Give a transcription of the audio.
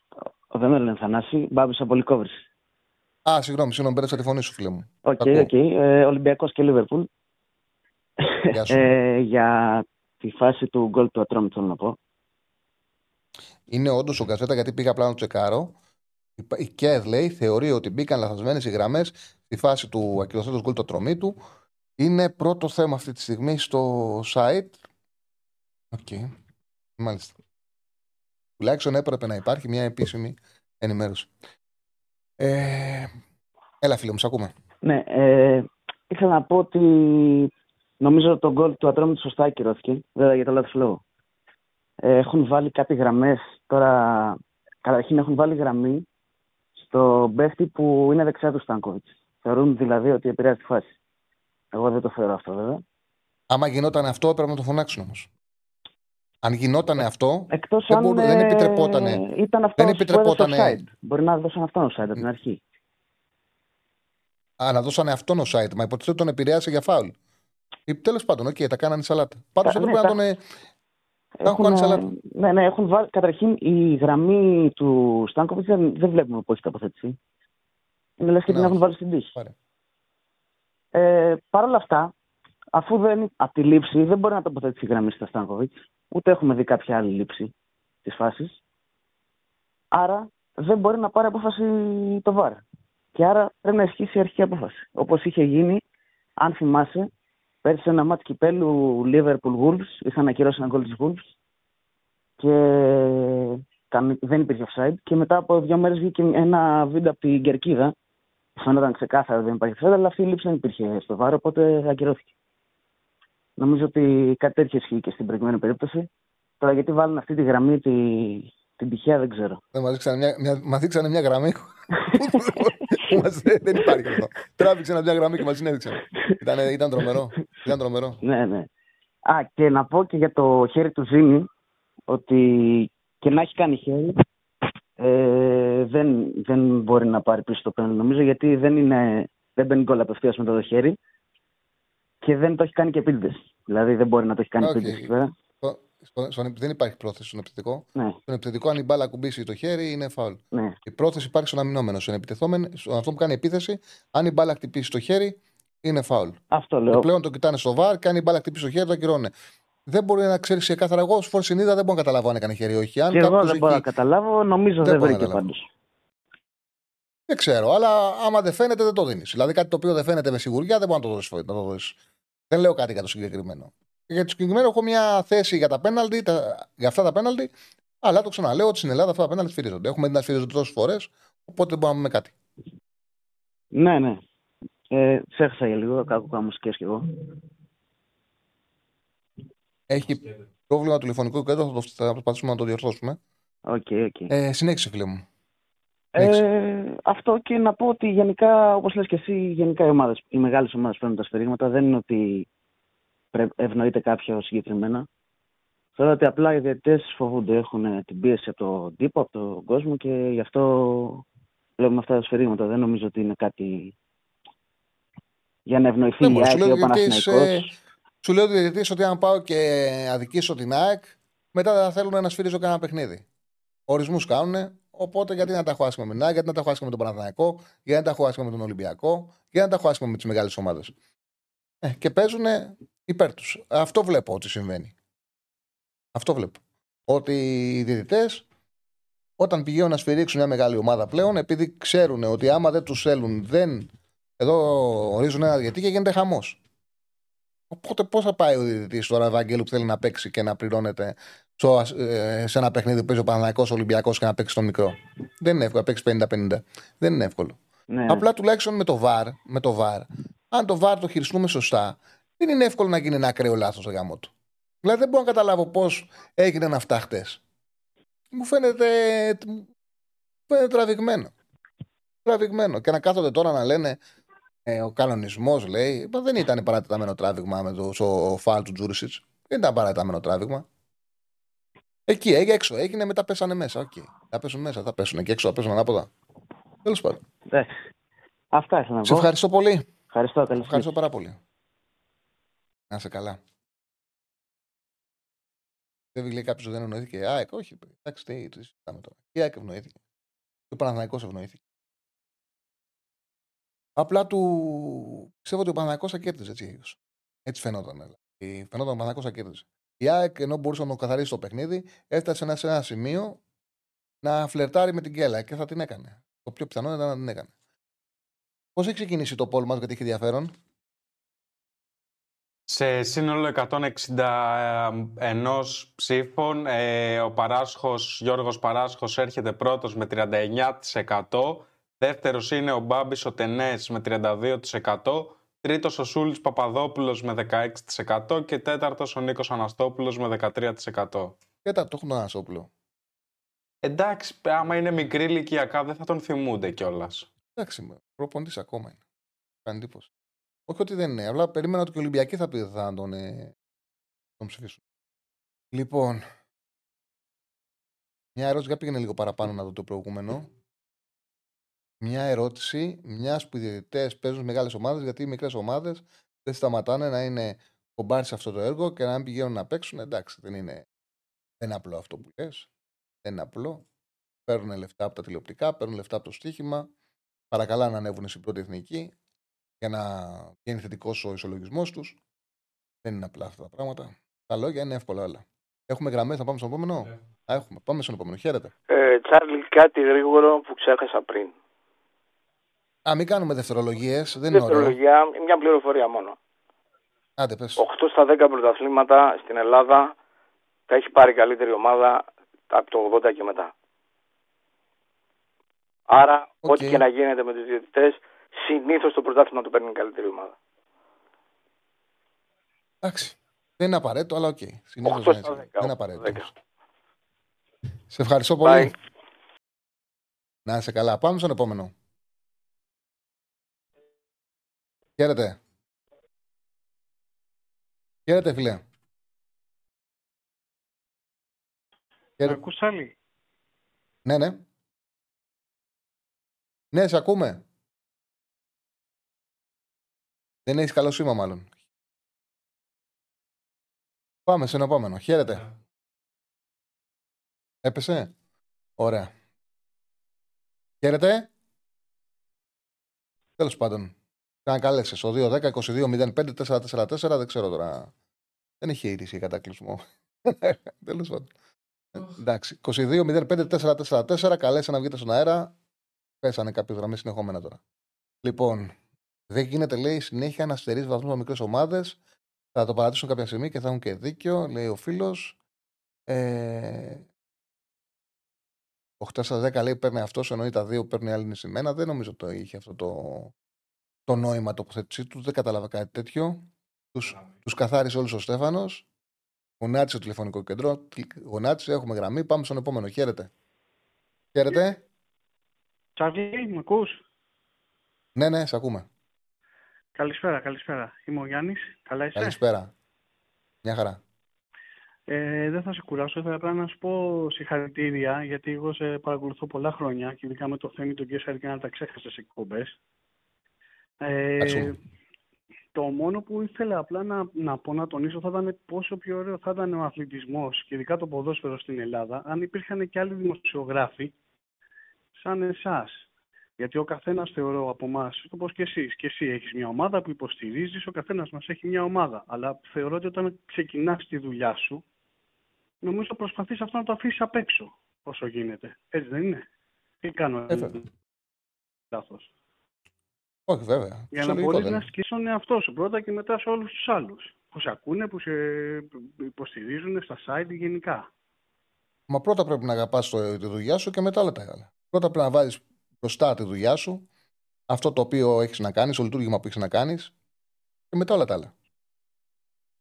Δεν με λένε Θανάση, Μπάμπης από Λικόβρηση. Α, συγγνώμη, συγγνώμη, πέρασα τη φωνή σου, φίλε μου. Οκ, Ακούω. οκ. Ε, Ολυμπιακός και Λίβερπουλ. Γεια σου. Ε, για τη φάση του γκολ του Ατρόμητ θέλω να πω. Είναι όντως ο Γκαζέτα γιατί πήγα απλά να το τσεκάρω. Η- Η ΚΕΔ λέει θεωρεί ότι μπήκαν λαθασμένες οι γραμμές στη φάση του ακυρωθέντος γκολ του ατρωμί του. Είναι πρώτο θέμα αυτή τη στιγμή στο site. Οκ. Μάλιστα. Τουλάχιστον έπρεπε να υπάρχει μια επίσημη ενημέρωση. Ε, έλα, φίλε μου, σ' ακούμε. Ναι, ε, ήθελα να πω ότι νομίζω το γκολ του Ατρόμητ σωστά ακυρώθηκε. Βέβαια για το λάθος λόγο. Ε, έχουν βάλει κάτι γραμμές τώρα. Καταρχήν έχουν βάλει γραμμή στο παίχτη που είναι δεξιά του Στάνκοβιτς. Θεωρούν δηλαδή ότι επηρεάζει τη φάση. Εγώ δεν το θεωρώ αυτό βέβαια. Άμα γινόταν αυτό, έπρεπε να το φωνάξουν όμως. Αν γινόταν αυτό, Εκτός δεν, αν μπορού- δεν ε, επιτρεπότανε. ήταν αυτό δεν που έδωσε επιτρεπότανε. offside. Μπορεί να δώσαν αυτόν offside από την αρχή. Α, να δώσανε αυτόν ο site. Μα υποτίθεται ότι τον επηρέασε για φάουλ. Τέλος πάντων, οκ, τα κάνανε σαλάτα. Πάντως Τα- έπρεπε ναι, να τα- τον. ε, Τα έχουν κάνει σαλάτα. ναι, ναι, έχουν βάλει. Καταρχήν η γραμμή του Στάνκοβιτ δεν, δεν βλέπουμε πώς έχει τοποθετηθεί. Είναι λες και την Ναι, έχουν βάλει στην τύχη. Πάρε. Ε, Παρ' όλα αυτά, αφού δεν, από τη λήψη δεν μπορεί να τοποθετηθεί η γραμμή στα Στάνκοβιτς, ούτε έχουμε δει κάποια άλλη λήψη της φάσης. Άρα δεν μπορεί να πάρει απόφαση το ΒΑΡ. Και άρα πρέπει να ισχύσει η αρχική απόφαση. Όπως είχε γίνει, αν θυμάσαι, πέρσι σε ένα μάτι κυπέλου Liverpool Wolves, είχαν ακυρώσει ένα γκολ της Wolves και καμ- δεν υπήρχε offside. Και μετά από δύο μέρες βγήκε ένα βίντεο από την Κερκίδα. Που Φαίνονταν ξεκάθαρα ότι δεν υπάρχει offside, αλλά αυτή η λήψη δεν υπήρχε στο βάρο, οπότε ακυρώθηκε. Νομίζω ότι κάτι τέτοιο ισχύει και στην προηγούμενη περίπτωση. Τώρα γιατί βάλουν αυτή τη γραμμή τη, την τυχαία δεν ξέρω. Δεν μας δείξανε μια, μια, μας δείξανε μια γραμμή. που μας- δεν υπάρχει αυτό. Τράβηξαν μια γραμμή και μας την έδειξαν. Ήταν, ήταν τρομερό. Ήταν τρομερό. Ναι, ναι. Α, και να πω και για το χέρι του Ζήνη ότι και να έχει κάνει χέρι, ε, δεν, δεν μπορεί να πάρει πίσω το πέναλτι νομίζω γιατί δεν, είναι, δεν μπαίνει γκολ απευθείας με το χέρι και δεν το έχει κάνει και επίτηδες. Δηλαδή δεν μπορεί να το έχει κάνει Όχι. επίτηδες. βέβαια. Στο- στο- στον- δεν υπάρχει πρόθεση στον επιθετικό. Ναι, Στον επιθετικό, αν η μπάλα κουμπίσει το χέρι, είναι φάουλ. ναι. Η πρόθεση υπάρχει στον αμυνόμενο. Στον επιτεθόμενο, στον αυτό που κάνει επίθεση, αν η μπάλα χτυπήσει το χέρι, είναι φάουλ. Αυτό Και λέω. πλέον το κοιτάνε στο βαρ και αν η μπάλα χτυπήσει το χέρι, το ακυρώνει. Δεν μπορεί να ξέρεις ξεκάθαρα. Εγώ, ως φορσινίδα, δεν μπορώ να καταλάβω αν έκανε χέρι ή όχι. Αν Και εγώ κάποιος δεν μπορώ να έχει- καταλάβω. Νομίζω Δεν δεν, μπορώ να βρήκε καταλάβω. πάντως. Δεν ξέρω, αλλά άμα δεν φαίνεται, δεν το δίνεις. Δηλαδή κάτι το οποίο δεν φαίνεται με σιγουριά, δεν μπορεί να το δώσεις. Να το δώσεις. Δεν λέω κάτι για το συγκεκριμένο. Για το συγκεκριμένο έχω μια θέση για τα πέναλτι, τα, για αυτά τα πέναλτι, αλλά το ξαναλέω ότι στην Ελλάδα αυτά τα πέναλτι σφυρίζονται. Έχουμε δει να σφυρίζονται τόσες φορές, οπότε δεν μπορούμε να πούμε κάτι. Ναι, ναι. Ε, ξέχασα για λίγο. Άκουγα μουσικέ κι εγώ. Έχει πρόβλημα τηλεφωνικού κέντρου, θα, το, θα προσπαθήσουμε να το διορθώσουμε. Οκ, οκ. Ε, συνέχισε, φίλε μου. συνέχισε. Ε, αυτό και να πω ότι γενικά, όπως λες και εσύ, γενικά οι, ομάδες, οι μεγάλες ομάδες παίρνουν τα σφυρίγματα. Δεν είναι ότι πρέ- ευνοείται κάποιο συγκεκριμένα. Θεωρώ ότι απλά οι διαιτητές φοβούνται, έχουν την πίεση από τον τύπο, από τον κόσμο και γι' αυτό βλέπουμε αυτά τα σφυρίγματα. Δεν νομίζω ότι είναι κάτι για να ευνοηθεί Δεν η μπορεί, σου ΑΕΚ ή λέω ο ο διαιτητής, Παναθηναϊκός. Ε, Σου λέω διαιτητής ότι αν πάω και αδικήσω την ΑΕΚ, μετά θα θέλουν να σφυρίζω κανένα παιχνίδι. Ορισμούς κάνουν, οπότε γιατί να τα έχω άσχημα με την ΑΕΚ, γιατί να τα έχω άσχημα με τον Παναθηναϊκό, γιατί να τα έχω άσχημα με τον Ολυμπιακό, γιατί να τα έχω άσχημα με τις μεγάλες ομάδες. Ε, και παίζουν υπέρ τους. Αυτό βλέπω ότι συμβαίνει. Αυτό βλέπω. Ότι οι διαιτητές, όταν πηγαίνουν να σφυρίξουν μια μεγάλη ομάδα πλέον, επειδή ξέρουν ότι άμα δεν τους θέλουν, δεν. Εδώ ορίζουν ένα διαιτητή και γίνεται χαμός. Οπότε πώς θα πάει ο διαιτητής τώρα, Ευαγγέλου, που θέλει να παίξει και να πληρώνεται στο, ε, σε ένα παιχνίδι που παίζει ο Παναναναϊκό Ολυμπιακός και να παίξει τον μικρό; Δεν είναι εύκολο να παίξει 50-50. Δεν είναι εύκολο. Ναι. Απλά τουλάχιστον με το VAR, με το VAR, αν το VAR το χειριστούμε σωστά, δεν είναι εύκολο να γίνει ένα ακραίο λάθος στο γάμο του. Δηλαδή δεν μπορώ να καταλάβω πώς έγιναν αυτά χτες. Μου φαίνεται, μου φαίνεται τραβηγμένο. Τραβηγμένο. Και να κάθονται τώρα να λένε ε, ο κανονισμός λέει. Μα δεν ήταν παρατεταμένο τράβηγμα με το στο φάλ του Τζούρισιτς. Δεν ήταν παρατεταμένο τράβηγμα. Εκεί έγινε έξω. Έγινε μετά πέσανε μέσα. Οκ. Θα πέσουν μέσα, θα πέσουν και έξω, θα πέσουν ανάποδα. Τέλος πάντων. Εντάξει. Αυτά ήθελα να Σε πω. ευχαριστώ πολύ. Ευχαριστώ, καλή Ευχαριστώ πάρα πολύ. Να είσαι καλά. Δεν λέει κάποιος δεν ευνοήθηκε. Α, όχι. Εντάξει, τι, τι συζητάμε τώρα. Η ΑΕΚ ευνοήθηκε. Και ο Παναθηναϊκός ευνοήθηκε. Απλά του πιστεύω ότι ο Παναθηναϊκός θα κέρδιζε έτσι. ίδιος. Έτσι φαινόταν. δηλαδή. Φαινόταν ότι ο Παναθηναϊκός θα κέρδιζε. Η ΑΕΚ ενώ μπορούσε να το καθαρίσει το παιχνίδι, έφτασε ένα- σε ένα σημείο να φλερτάρει με την Κέλα και θα την έκανε. Το πιο πιθανό ήταν να την έκανε. Πώς έχει ξεκινήσει το πόλ μας, γιατί έχει ενδιαφέρον; Σε σύνολο 161 ψήφων, ε, ο Παράσχος, Γιώργος Παράσχος έρχεται πρώτος με 39%, δεύτερος είναι ο Μπάμπης ο Τενές με 32%, τρίτος ο Σούλης Παπαδόπουλος με 16% και τέταρτος ο Νίκος Αναστόπουλος με 13%. Και τα το έχουν τον Ανασόπουλο. Εντάξει, άμα είναι μικρή ηλικιακά δεν θα τον θυμούνται κιόλας. Εντάξει, προπονητής ακόμα είναι. Κάνει εντύπωση. Όχι ότι δεν είναι, απλά περίμενα ότι και οι Ολυμπιακοί θα, πει- θα τον, ε, τον ψηφίσουν. Λοιπόν, μια ερώτηση, για πήγαινε λίγο παραπάνω να δω το προηγούμενο. Μια ερώτηση, μιας που οι διαιτητές παίζουν μεγάλες ομάδες, γιατί οι μικρές ομάδες δεν σταματάνε να είναι κομπάρι σε αυτό το έργο και να μην πηγαίνουν να παίξουν. Εντάξει, δεν είναι, δεν είναι απλό αυτό που λες. Δεν είναι απλό. Παίρνουν λεφτά από τα τηλεοπτικά, παίρνουν λεφτά από το στοίχημα. Παρακαλά να ανέβουν στην πρώτη εθνική για να γίνει θετικός ο ισολογισμός τους. Δεν είναι απλά αυτά τα πράγματα. Τα λόγια είναι εύκολα όλα. Έχουμε γραμμές να πάμε στον επόμενο; Α, έχουμε. Πάμε στον επόμενο. Χαίρετε. Ε, Τσάρλι, κάτι γρήγορο που ξέχασα πριν. Α, μην κάνουμε δευτερολογίες. Δεν είναι ωραίο. Δευτερολογία, μια πληροφορία μόνο. Άντε, πες. 8 στα 10 πρωταθλήματα στην Ελλάδα τα έχει πάρει καλύτερη ομάδα από το 80 και μετά. Άρα, Οκ. ό,τι και να γίνεται με τους διαιτητές, συνήθως το πρωτάθλημα το παίρνει η καλύτερη ομάδα. Εντάξει. Δεν είναι απαραίτητο, αλλά οκ. Συνήθως Οκτώ δεν στα είναι. δέκα, Δεν είναι οκτώ απαραίτητο. στα Σε ευχαριστώ πολύ. Bye. Να είσαι καλά. Πάμε στον επόμενο. Χαίρετε. Χαίρετε, φίλε. Χαίρετε. Ακούς άλλη. Ναι, ναι. Ναι, σε ακούμε. Δεν έχεις καλό σήμα, μάλλον. Πάμε σε ένα επόμενο. Χαίρετε. Έπεσε; Ωραία. Χαίρετε. Τέλος πάντων. Να καλέσει στο 2-10-22-05-444. Δεν ξέρω τώρα. Δεν έχει είδηση κατακλυσμό. Τέλος πάντων. Εντάξει. 22-05-444. Καλέσε να βγείτε στον αέρα. Πέσανε κάποιε γραμμές συνεχόμενα τώρα. Λοιπόν, δεν γίνεται, λέει, συνέχεια να στερείς βαθμούς με μικρές ομάδες. Θα το παρατήσουν κάποια στιγμή και θα έχουν και δίκιο, λέει ο φίλος. Ε, 8-10 λέει παίρνει αυτός, εννοεί τα δύο παίρνει άλλη νησιμένα. Δεν νομίζω ότι το είχε αυτό το, το νόημα τοποθέτησή τους. Δεν κατάλαβα κάτι τέτοιο. Τους τους καθάρισε όλου ο Στέφανος. Γονάτισε το τηλεφωνικό κέντρο. Γονάτισε, έχουμε γραμμή. Πάμε στον επόμενο. Χαίρετε. Χαίρετε. Τσάρλι, με ακούς; Ναι, ναι, σε ακούμε. Καλησπέρα, καλησπέρα. Είμαι ο Γιάννης. Καλά είσαι; Καλησπέρα. Μια χαρά. Ε, δεν θα σε κουράσω, θα απλά να σου πω συγχαρητήρια, γιατί εγώ σε παρακολουθώ πολλά χρόνια και ειδικά με το θέμα του Γκέσσαρ και να τα ξέχασες εκπομπές. Ε, το μόνο που ήθελα απλά να, να πω, να τονίσω, θα ήταν πόσο πιο ωραίο θα ήταν ο αθλητισμός και ειδικά το ποδόσφαιρο στην Ελλάδα, αν υπήρχαν και άλλοι δημοσιογράφοι σαν εσάς. Γιατί ο καθένας θεωρώ από εμάς, όπως και εσείς, και εσύ έχεις μια ομάδα που υποστηρίζεις, ο καθένας μας έχει μια ομάδα. Αλλά θεωρώ ότι όταν ξεκινάς τη δουλειά σου, νομίζω προσπαθείς αυτό να το αφήσεις απ' έξω όσο γίνεται. Έτσι δεν είναι; Τι κάνω, ε, λάθος. Όχι, βέβαια. Για να μπορεί να ασκήσει τον εαυτό σου πρώτα και μετά σε όλους τους άλλους. Που σε ακούνε, που σε υποστηρίζουν στα site γενικά. Μα πρώτα πρέπει να αγαπάς τη δουλειά σου και μετά όλα τα άλλα. Πρώτα πρέπει να βάλεις μπροστά τη δουλειά σου, αυτό το οποίο έχεις να κάνεις, το λειτουργήμα που έχεις να κάνεις και μετά όλα τα άλλα.